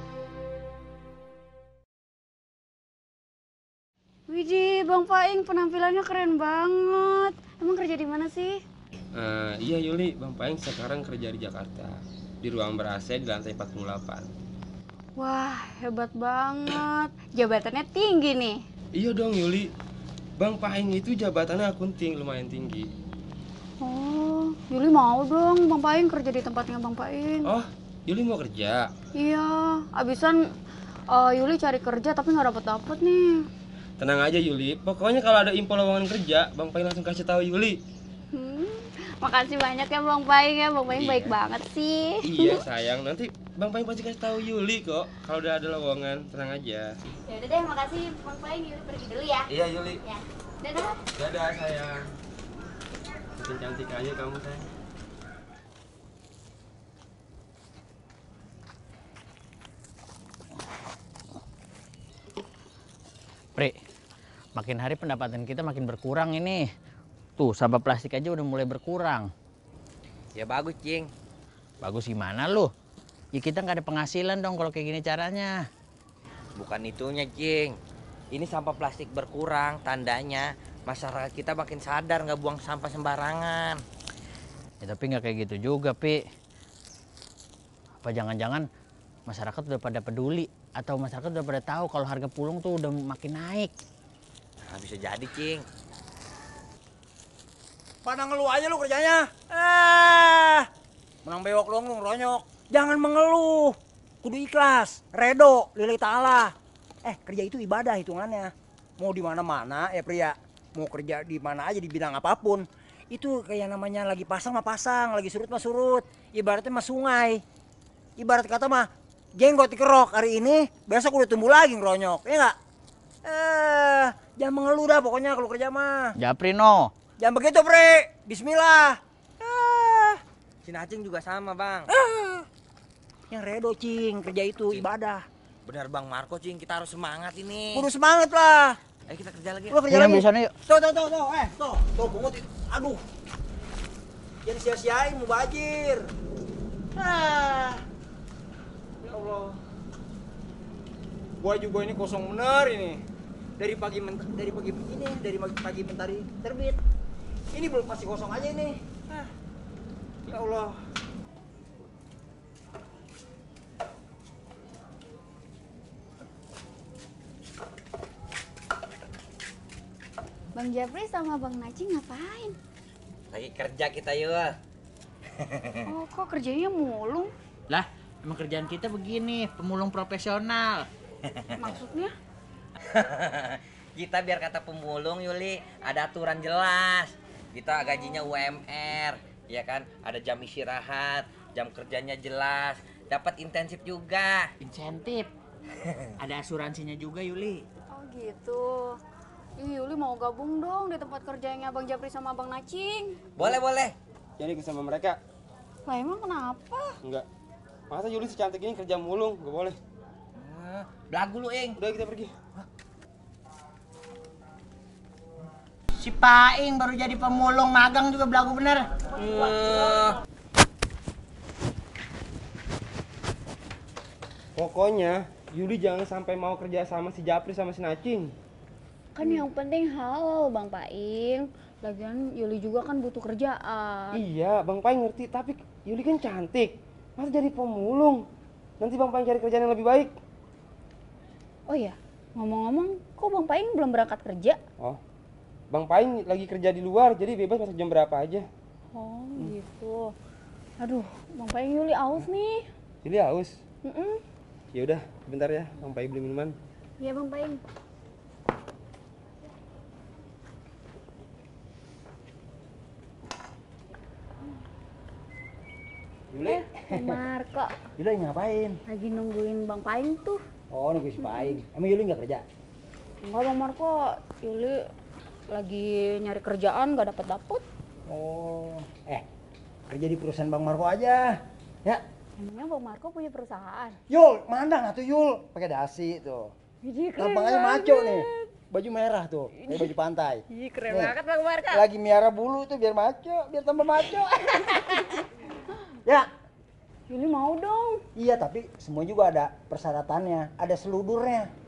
Bang Paing penampilannya keren banget. Emang kerja di mana sih? Eh, iya Yuli, Bang Paing sekarang kerja di Jakarta di ruang ber-AC di lantai 48. Wah, hebat banget. Jabatannya tinggi nih. Iya dong Yuli, Bang Paing itu jabatannya akunting lumayan tinggi. Oh, Yuli mau dong Bang Paing kerja di tempatnya Bang Paing. Oh, Yuli mau kerja? Iya, abisan eh, Yuli cari kerja tapi nggak dapet dapet nih. Tenang aja Yuli, pokoknya kalau ada info lowongan kerja, Bang Paing langsung kasih tahu Yuli. Hmm, makasih banyak ya Bang Paing ya, Bang Paing Iya. baik banget sih. iya sayang, nanti Bang Paing pasti kasih tahu Yuli kok kalau udah ada lowongan, tenang aja. Ya udah deh, makasih Bang Paing. Yuli pergi dulu ya. Iya Yuli. Ya, dadah. Dadah sayang. Makin cantik aja kamu sayang. Pri, makin hari pendapatan kita makin berkurang ini. Tuh, sampah plastik aja udah mulai berkurang. Ya bagus, Cing. Bagus gimana lu? Ya kita nggak ada penghasilan dong kalau kayak gini caranya. Bukan itunya, Cing. Ini sampah plastik berkurang, tandanya masyarakat kita makin sadar nggak buang sampah sembarangan. Ya tapi nggak kayak gitu juga, Pi. Apa jangan-jangan masyarakat udah pada peduli atau masyarakat udah pada tahu kalau harga pulung tuh udah makin naik. Nah, bisa jadi, Cing. Pada ngeluh aja lu kerjanya. Eh, menang bewok lu ronyok. Jangan mengeluh. Kudu ikhlas, redo, lillahi ta'ala. Eh, kerja itu ibadah hitungannya. Mau di mana-mana ya pria. Mau kerja di mana aja di bidang apa pun. Itu kayak namanya lagi pasang mah pasang, lagi surut mah surut. Ibaratnya mah sungai. Ibarat kata mah jenggot dikerok hari ini, besok udah tumbuh lagi ngeronyok. Ya enggak? Eh, jangan mengeluh dah pokoknya kalau kerja mah. Japri no. Jangan begitu, Bre. Bismillah. Ah, Si Nacing juga sama, Bang. ah. Yang redo, Cing. Kerja itu ibadah. Benar Bang Marco, Cing. Kita harus semangat ini. Kudu semangat lah. Ayo kita kerja lagi. Lu kerja Ini lagi. sana yuk. Tuh, tuh, tuh, tuh. Eh, tuh. Tuh, bungut. itu. Aduh. Jangan sia-siain, mau bajir. Ah. Ya Allah. Gua ini kosong bener ini. Dari pagi ment dari pagi ini, dari pagi, mentari terbit. Ini belum masih kosong aja ini. Ah. Ya Allah. Bang Japri sama Bang Naci ngapain? Lagi kerja kita yuk. Oh, kok kerjanya mulung? Lah, emang kerjaan kita begini, pemulung profesional. Maksudnya? kita biar kata pemulung Yuli ada aturan jelas. Kita gajinya UMR, ya kan? Ada jam istirahat, jam kerjanya jelas, dapat intensif juga. Insentif. Ada asuransinya juga, Yuli. Oh gitu. Ih, Yuli mau gabung dong di tempat kerjanya Bang Japri sama Bang Nacing. Boleh, boleh. Jadi ikut sama mereka? Lah emang kenapa? Enggak. Masa Yuli secantik ini kerja mulung? Gak boleh. Ah, Belagu lu, Ing. Udah kita pergi. Si Paing baru jadi pemulung magang juga belagu bener. Pokoknya Yuli jangan sampai mau kerja sama si Japri sama si Nacing. Kan yang penting halal Bang Paing. Lagian Yuli juga kan butuh kerjaan. Iya, Bang Paing ngerti, tapi Yuli kan cantik. Masa jadi pemulung? Nanti Bang Paing cari kerjaan yang lebih baik. Oh iya, ngomong-ngomong, kok Bang Paing belum berangkat kerja? Oh, Bang Paing lagi kerja di luar, jadi bebas masuk jam berapa aja. Oh gitu. Aduh, Bang Paing Yuli aus nih. Yuli haus. Mm-mm. Ya udah, sebentar ya, Bang Paing beli minuman. Iya Bang Paing. Yuli, Bang Marco Yuli lagi ngapain? lagi nungguin Bang Paing tuh. Oh, nunggu si Paing. Emang Yuli nggak kerja? Enggak Bang Marco, Yuli lagi nyari kerjaan gak dapet dapet. Oh, eh kerja di perusahaan Bang Marco aja. Ya, Emangnya Bang Marco punya perusahaan? Yul, mandang atuh Yul, pakai dasi tuh. Jadi keren maco nih. Baju merah tuh, kayak baju pantai. Ih, keren Nih. banget Bang Marco. Lagi miara bulu tuh biar maco, biar tambah maco. ya, Yuli mau dong. Iya, tapi semua juga ada persyaratannya, ada seludurnya.